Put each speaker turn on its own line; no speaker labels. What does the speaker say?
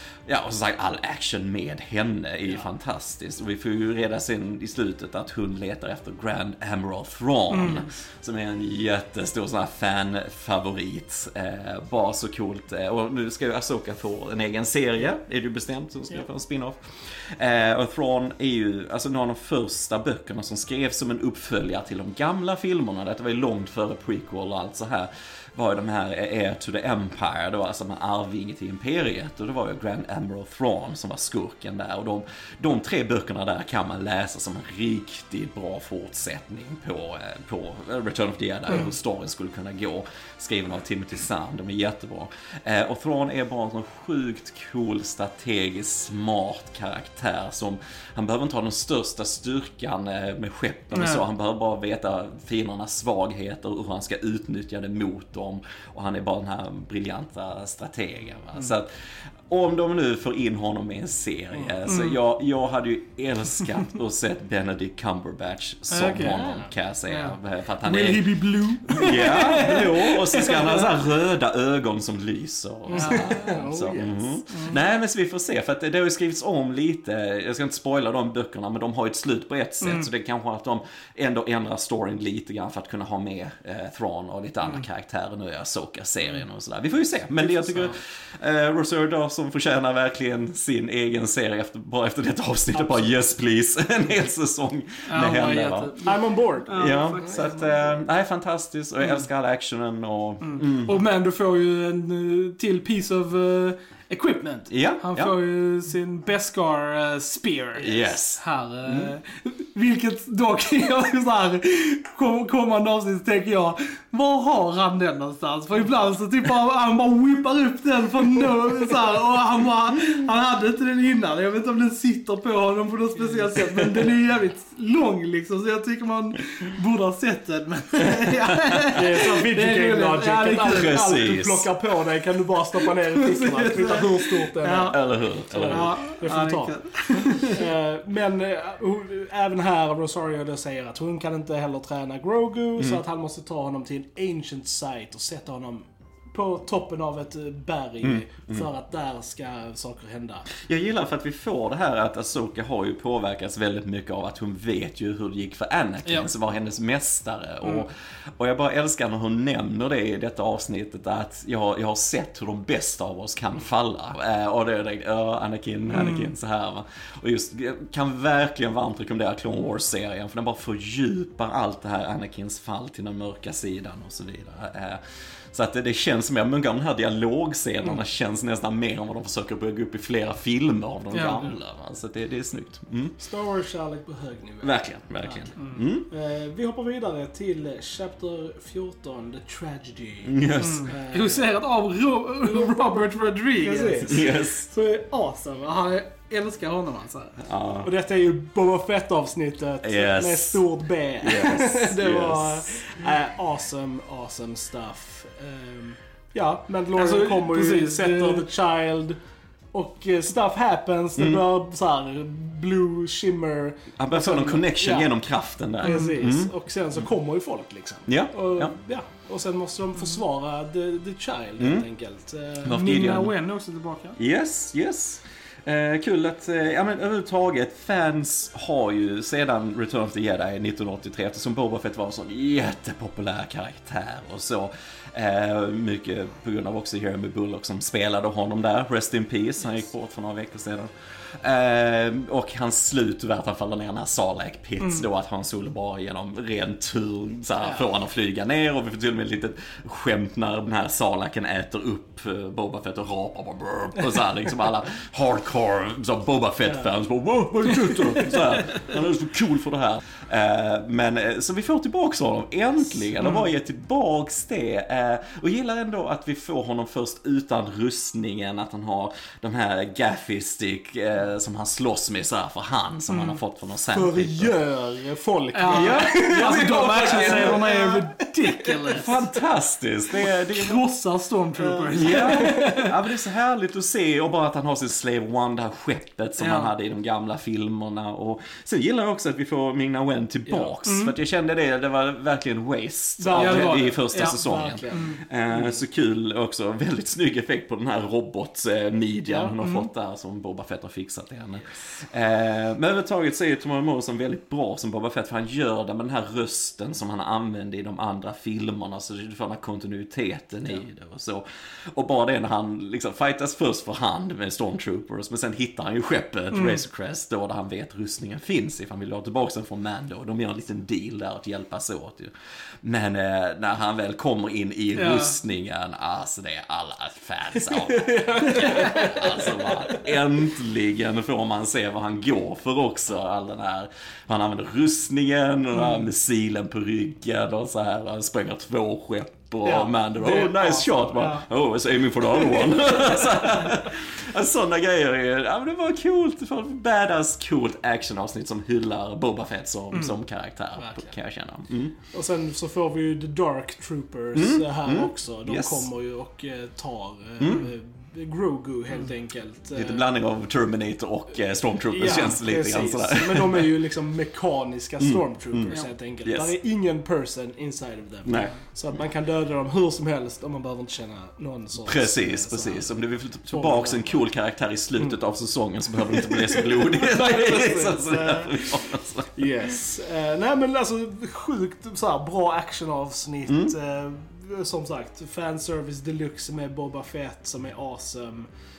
Ja, och som sagt all action med henne är ju fantastiskt. Och vi får ju reda sen i slutet att hon letar efter Grand Admiral Thrawn.
Mm.
Som är en jättestor sån här fanfavorit. Eh, bara så coolt. Eh, och nu ska ju Asoka få en egen serie, är det ju bestämt. Så ska
Ja.
få en spin-off. Eh, och Thrawn är ju alltså några av de första böckerna som skrevs som en uppföljare till de gamla filmerna. Det var ju långt före prequel och allt så här var ju de här Heir to the Empire, då, alltså med arvinge till Imperiet. Och det var ju Grand Admiral Thrawn som var skurken där. Och de, de tre böckerna där kan man läsa som en riktigt bra fortsättning på, eh, på Return of the Jedi, hur storyn skulle kunna gå. Skriven av Timothy Zahn, de är jättebra. Eh, och Thrawn är bara en sån sjukt cool, strategiskt smart karaktär som, han behöver inte ha den största styrkan eh, med skeppen och så, han behöver bara veta fiendernas svagheter och hur han ska utnyttja det mot dem. Och han är bara den här briljanta strategen. Va? Så att, om de nu får in honom i en serie, så jag, jag hade ju älskat att se Benedict Cumberbatch som
Okej.
honom kan jag säga. För att han
Will he
är...
be blue?
Ja, blå och så ska han ha så här röda ögon som lyser. Och så. Så,
Oh, yes.
mhm. Nej, men så vi får se. För att det, det har ju skrivits om lite. Jag ska inte spoila de böckerna, men de har ju ett slut på ett sätt. Så det är kanske att de ändå ändrar storyn lite grann för att kunna ha med eh, Thrawn och lite andra karaktärer nu i Asoka-serien och sådär. Vi får ju se. Men det jag tycker, eh, Rosario Dawson förtjänar verkligen sin egen serie efter, bara efter detta avsnittet. Bara yes please, en hel säsong
Ja,
med
vad
henne. Va?
jätte-
I'm on board.
Ja,
faktiskt.
så att, eh, nej, fantastiskt. Och jag älskar all actionen och... Mm.
Och men du får ju en eh, till piece of eh, equipment.
Ja,
Han
ja.
får ju sin Beskar uh, Spear.
Yes.
Här. eh, Vilket dock, jag så här, kom, kommande avsnitt tänker jag, var har han den någonstans? För ibland så typ bara, han bara whippar upp den från no, så här, och han bara, han hade inte den innan. Jag vet inte om den sitter på honom på något speciellt sätt, men den är jävligt lång liksom, så jag tycker man borde ha sett den. Men, ja.
Det är som video
Det är
game logic.
Ja,
att allt, du plockar på dig kan du bara stoppa ner i fickorna. Kvittar hur stort det är.
Ja.
Eller hur? Eller hur?
Ja,
Det får
ja,
vi ta. Eh, Men eh, även här, Rosario då säger att hon kan inte heller träna Grogu, så att han måste ta honom till en ancient site och sätta honom på toppen av ett eh, berg för att där ska saker hända.
Jag gillar för att vi får det här att Asoka har ju påverkats väldigt mycket av att hon vet ju hur det gick för Anakin
Ja.
som var hennes mästare. Och, och jag bara älskar när hon nämner det i detta avsnittet att jag, jag har sett hur de bästa av oss kan falla. Eh, och det är det, ja, Anakin, Anakin så här va. Och just, jag kan verkligen varmt rekommendera Clone Wars-serien för den bara fördjupar allt det här Anakins fall till den mörka sidan och så vidare. Eh, så att det, det känns mer, många av de här dialogscenerna känns nästan mer än vad de försöker bygga upp i flera filmer av de
Ja.
gamla. Va? Så att det, det är snyggt. Mm.
Star Wars-kärlek på hög nivå.
Verkligen, verkligen. Mm.
Eh, vi hoppar vidare till Chapter 14, The Tragedy.
Yes.
Eh,
Regisserat av Ro- Robert Rodriguez.
Yes.
Så är awesome. Han älskar honom alltså.
Ja.
Och detta är ju Boba Fett-avsnittet
Yes.
med stort B.
Yes,
det var
yes.
eh, awesome, awesome stuff. Um, ja, Mandalorian
Alltså,
kommer ju,
precis,
sätter
det-
the child. Och eh, stuff happens, det
Mm.
blir så här blue shimmer.
Han börjar få någon connection
Ja.
genom kraften där.
Precis. Och sen så kommer ju folk liksom.
Ja,
Och,
ja.
ja. och sen måste de försvara the, the child
Mm.
helt enkelt. Eh,
Nina? Wen är också tillbaka.
Yes, yes. Eh, kul att, eh, ja men överhuvudtaget, fans har ju sedan Return of the Jedi 1983, eftersom Boba Fett var en sån jättepopulär karaktär och så. Eh, mycket på grund av också Jeremy Bullock som spelade honom där, Rest in Peace, han gick bort för några veckor sedan. Eh, och hans slut var att han faller ner i den här Sarlacc Pits då, att han Solo bara genom ren tur så här, får han att flyga ner och vi får till och med ett litet skämt när den här Sarlacen äter upp eh, Boba Fett och rapar bara brr, och så här, liksom alla hardcore så Boba Fett-fans. Bara, "Wow, vad är det så här. Han är så cool för det här. Eh, men eh, så vi får tillbaks honom, äntligen.
Mm.
Och bara ge tillbaks det. Eh, och gillar ändå att vi får honom först utan rustningen. Att han har de här gaffy stick eh, som han slåss med så här för hand. Som han har fått från någon sandpaper.
Förgör folk.
Ja.
Ja,
Alltså de actionscenerna är ridiculous.
Fantastiskt! Det är, det är
Krossar stormtroopers.
Ja. ja, men det är så härligt att se och bara att han har sin Slave One, det här skeppet som
Ja.
han hade i de gamla filmerna. Och sen gillar jag också att vi får Ming-Na Wen tillbaks. För att jag kände det, det var verkligen waste
Ja,
av
det
det
var
i
det.
första
Ja,
säsongen.
verkligen.
Eh, så kul också, väldigt snygg effekt på den här robotmidjan hon har fått där som Boba Fett har fixat till henne. Eh, men överhuvudtaget så är ju Tomorrow Morrison väldigt bra som Boba Fett för han gör det med den här rösten som han använde i de andra filmerna så du får den här kontinuiteten i det och så. Och bara det när han liksom fightas först för hand med Stormtroopers men sen hittar han ju skeppet Razor Crest då där han vet rustningen finns ifall han vill ha tillbaka den från Mando. De gör en liten deal där att hjälpas åt ju. Men eh, när han väl kommer in i
Ja.
rustningen, alltså det är alla fans av Alltså bara, äntligen får man se vad han går för också. All den här, han använder rustningen och här missilen på ryggen och så här. Han spränger två skepp och
Ja, är
oh nice
awesome,
shot. Bara, oh, it's aiming for the other one. Sådana grejer är, ja men det var coolt. För badass, coolt actionavsnitt som hyllar Boba Fett som, som karaktär.
Verkligen.
Kan jag känna. Mm.
Och sen så får vi ju The Dark Troopers eh, här också. De
Yes.
kommer ju och eh, tar eh, eh, Grogu helt enkelt.
Lite blandning av Terminator och eh, Stormtroopers känns det lite grann sådär. Mm.
Men de är ju liksom mekaniska stormtroopers helt enkelt.
Yes.
Där är ingen person inside of them.
Nej.
Så att man kan döda dem hur som helst och man behöver inte känna någon sorts...
Precis, precis. Om du vill få tillbaks en cool karaktär i slutet av säsongen så behöver du inte bli så blodig.
Yes. Eh, nej men alltså sjukt så här, bra actionavsnitt.
Mm.
Eh, som sagt, fanservice deluxe med Boba Fett som är awesome.